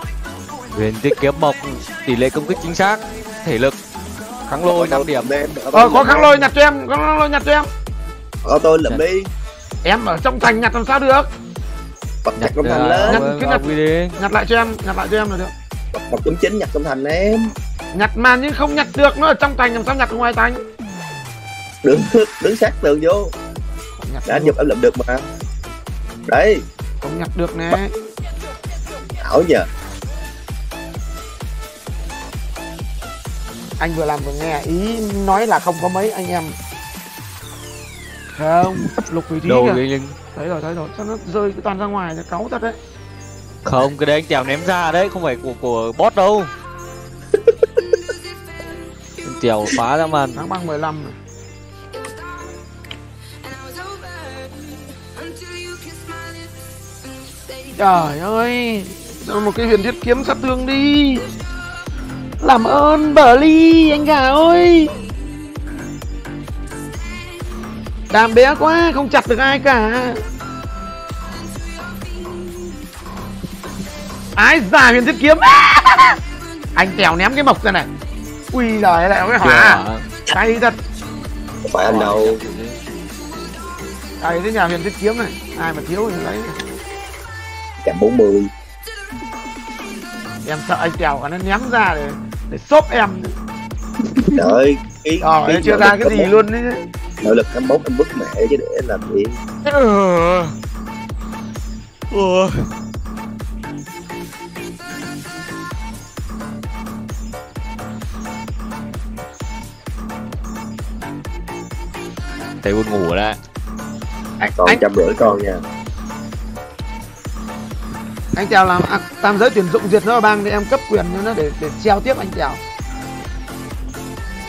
Huyền tiết kiếm mộc tỷ lệ công kích chính xác thể lực kháng lôi 5 điểm. em Ờ có kháng lôi nhặt cho em Có kháng lôi nhặt cho em. Ô tô lụm đi. Em ở trong thành nhặt làm sao được? Bật nhặt trong thành lên. Nhặt vào nhặt- đi Nhặt lại cho em Nhặt lại cho em là được. Bật bật chấm chín nhặt trong thành em. Nhặt mà nhưng không nhặt được Nó ở trong thành làm sao nhặt ngoài thành? Đứng đứng sát tường vô. Đã giục em lụm được mà. Đấy không nhặt được nè. Ảo nhờ Anh vừa làm vừa nghe Ý nói là không có mấy anh em. Không Lục vị trí đầu kìa. cái thấy rồi thấy rồi. Sao nó rơi cái toàn ra ngoài nó cáu thật đấy. Không cái đấy anh Tèo ném ra đấy không phải của của bot đâu. Anh Tèo phá ra màn. Đáng bằng 15 này. Trời ơi một cái huyền thiết kiếm sát thương đi làm ơn bờ ly anh gà ơi. Đàm bé quá không chặt được ai cả. Ái già huyền thiết kiếm? Anh tèo ném cái mộc ra này. Ui giời lại cái hỏa. Cay thật. Không phải anh đâu. Cay thế nhà huyền thiết kiếm này. Ai mà thiếu thì lấy. Chạm 40 em sợ anh tèo nó ném ra để để xốp em. Trời ơi cái, ờ cái chưa ra cái gì luôn đấy nội lực 21 em bức mẹ chứ để làm gì? Ừ. Ủa. Thấy buồn ngủ đấy anh còn anh trăm rưỡi con nha anh tèo làm à, tam giới tuyển dụng diệt nó bang thì em cấp quyền cho nó để để treo tiếp anh tèo.